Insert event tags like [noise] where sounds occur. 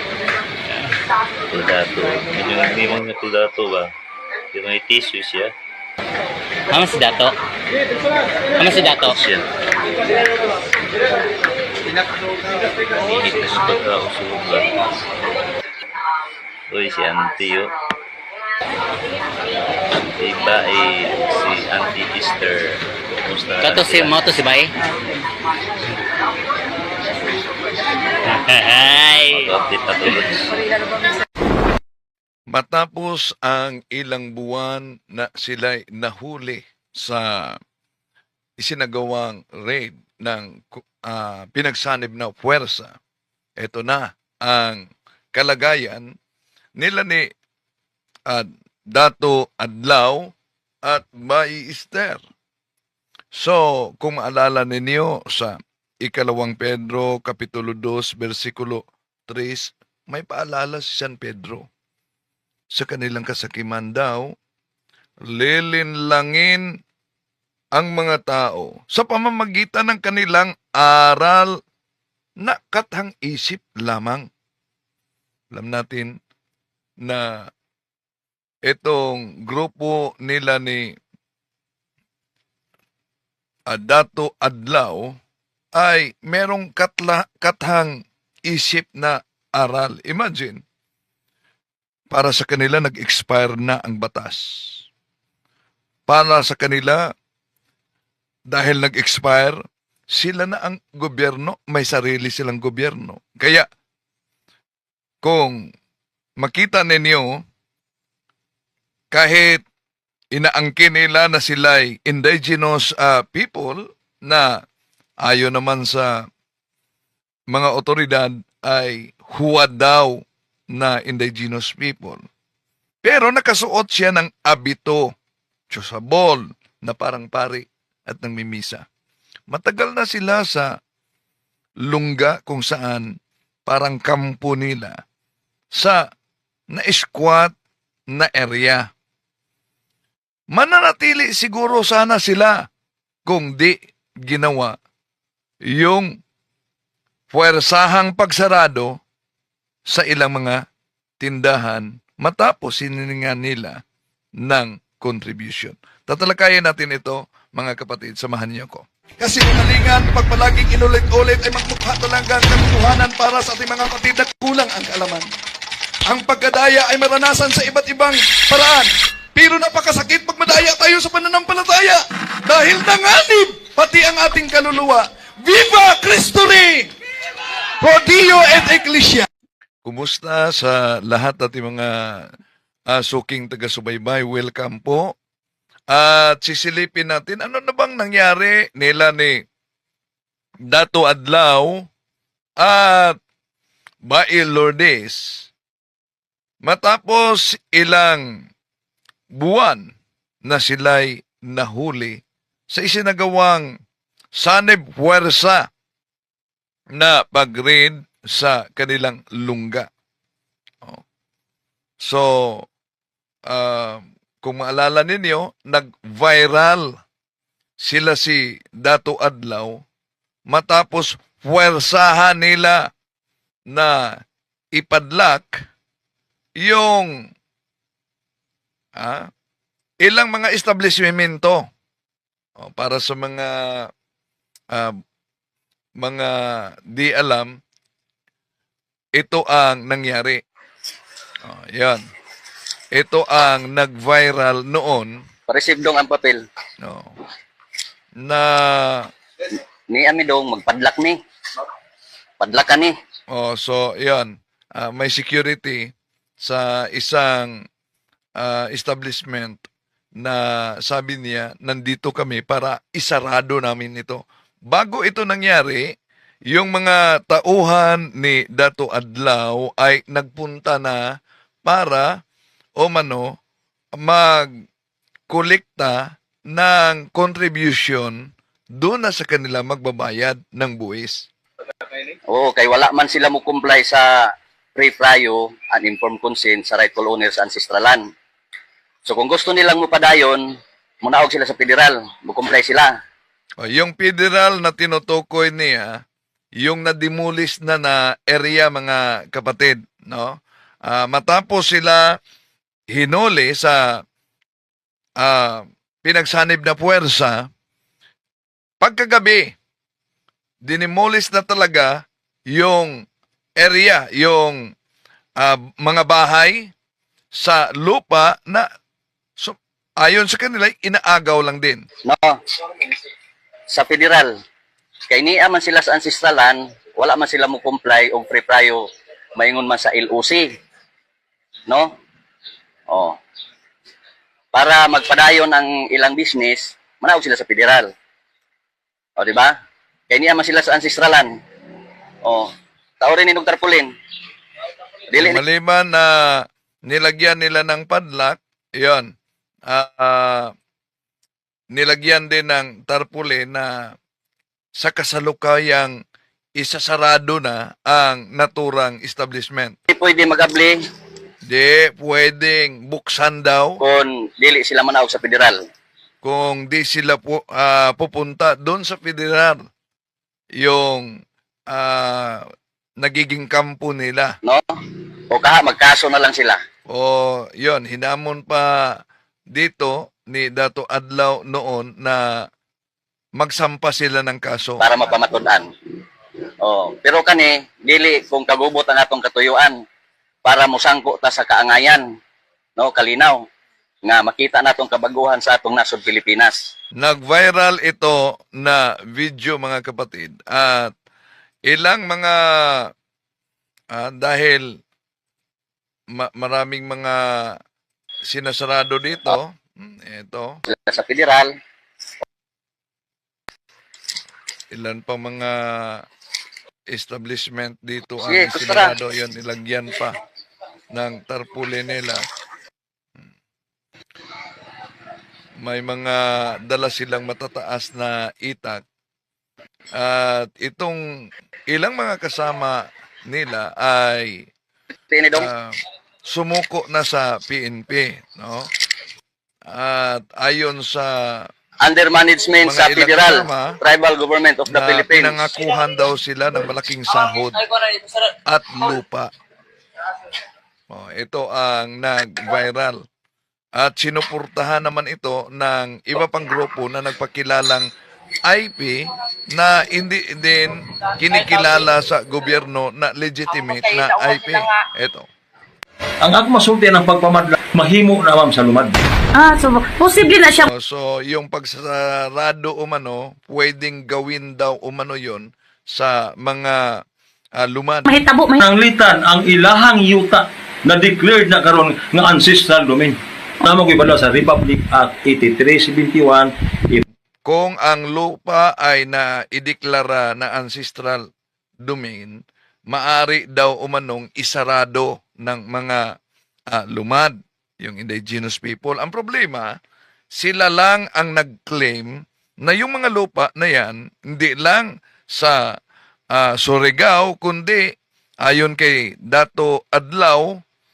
Tudato. Medyo nagmimang na tudato ba? Yung may tissue siya. Kamu si Dato? Kamu si Dato? Siya. Init na siya pagkausulog ba? Uy, si Auntie oh. Iba eh, si Auntie Easter. Kato si sila? mo to si Bay? [laughs] Ay! Matapos ang ilang buwan na sila'y nahuli sa isinagawang raid ng ah, pinagsanib na puwersa, ito na ang kalagayan nila ni ah, Dato Adlaw at Bai Esther. So, kung maalala ninyo sa ikalawang Pedro, Kapitulo 2, versikulo 3, may paalala si San Pedro sa kanilang kasakiman daw, lilinlangin ang mga tao sa pamamagitan ng kanilang aral na kathang isip lamang. Alam natin na itong grupo nila ni Adato Adlaw ay merong katla, kathang isip na aral. Imagine, para sa kanila nag-expire na ang batas. Para sa kanila, dahil nag-expire, sila na ang gobyerno, may sarili silang gobyerno. Kaya, kung makita ninyo, kahit inaangkin nila na sila'y indigenous ah, people na ayon naman sa mga otoridad ay huwad daw na indigenous people. Pero nakasuot siya ng abito, chusabol, na parang pari at nangmimisa. Matagal na sila sa lungga kung saan parang kampo nila sa na-squat na area. Mananatili siguro sana sila kung di ginawa yung puwersahang pagsarado sa ilang mga tindahan matapos siningan nila ng contribution. Tatalakayin natin ito, mga kapatid. Samahan niyo ko. Kasi umalingan, pag palaging inulit-ulit ay magmukha talagang katotohanan para sa ating mga kapatid na kulang ang kaalaman. Ang pagkadaya ay maranasan sa iba't ibang paraan. Pero napakasakit pag madaya tayo sa pananampalataya. Dahil nanganib pati ang ating kaluluwa. Viva Cristo Rey! Pro Dio et Ecclesia! Kumusta sa lahat ating mga uh, suking taga-subaybay? Welcome po. At sisilipin natin, ano na bang nangyari nila ni Dato Adlaw at Bail Lourdes matapos ilang buwan na sila'y nahuli sa isinagawang sanib puwersa na pag-raid sa kanilang lungga. Oh. So, uh, kung maalala ninyo, nag-viral sila si Dato Adlaw matapos puwersahan nila na ipadlak yung ah, ilang mga establishmento oh, para sa mga ah, mga di alam ito ang nangyari. Oh, yan. Ito ang nag-viral noon Paresibdong ang papel. no, na Ni ami dong magpadlak ni. Padlak ka ni. oh, so yan Ah, may security sa isang ah, establishment na sabi niya nandito kami para isarado namin ito. Bago ito nangyari, yung mga tauhan ni Dato Adlaw ay nagpunta na para o mano magkolekta ng contribution doon na sa kanila magbabayad ng buwis. Oo, kay wala man sila mo comply sa prayo and informed consent sa rightful owners ancestral land. So kung gusto nilang mupadayon, munaog sila sa federal, mo comply sila. O, yung federal na tinutukoy niya, yung nadimulis na na area mga kapatid, no? Ah, matapos sila hinuli sa ah, pinagsanib na puwersa, pagkagabi, dinimulis na talaga yung area, yung ah, mga bahay sa lupa na ayon sa kanila, inaagaw lang din. No? Sa federal. Kay niya man sila sa ancestral land, wala man sila mo comply og free prayo maingon man sa LOC. No? Oh. Para magpadayon ang ilang business, manawag sila sa federal. O, di ba? Kay niya man sila sa ancestral land. Oh. Tao rin ni tarpulin. Dili Maliban na nilagyan nila ng padlock, yon ah, nilagyan din ng tarpaulin na sa kasalukayang isasarado na ang naturang establishment. pwede magabli Di pwedeng buksan daw kung dili sila manawag sa federal. kung di sila pu- ah, pupunta doon sa federal yung ah, nagiging kampo nila. No? O kaha, magkaso na lang sila. O yon hinamon pa dito ni Dato Adlaw noon na magsampa sila ng kaso. para mapamatudan. Oh, pero kani dili kung kagubot ang atong katuyuan para mosangko ta sa kaangayan, no, kalinaw nga makita natong kabaguhan sa atong nasod Pilipinas. Nag-viral ito na video mga kapatid at ilang mga ah, dahil ma- maraming mga sinasarado dito. Hmm, Ito, Sila sa federal, ilan pa mga establishment dito ang Sige, kusara. sinarado yon nilagyan pa ng tarpaulin nila. May mga dala silang matataas na itak. At itong ilang mga kasama nila ay ah, sumuko na sa PNP, no? At ayon sa under management sa federal kasama, tribal government of the na Philippines. pinangakuhan daw sila ng malaking sahod at lupa. Oh, ito ang nag-viral. At sinuportahan naman ito ng iba pang grupo na nagpakilalang IP na hindi din kinikilala sa gobyerno na legitimate na IP. Ito. Ang ako masulti ng pagpamadla, mahimo na ma'am sa lumad. Ah, so posible na siya Oh, so, yung pagsarado umano, pwedeng gawin daw umano yon sa mga ah, lumad. mahitabo mahit Nanglitan ang ilahang yuta na declared na karon nga ancestral domain. Tama ko ibala sa Republic Act 8371 if kung ang lupa ay na ideklara na ancestral domain, maari daw umanong isarado ng mga ah, lumad, yung indigenous people. Ang problema, sila lang ang nag-claim na yung mga lupa na yan, hindi lang sa ah, Surigao, kundi ayon kay Dato Adlaw,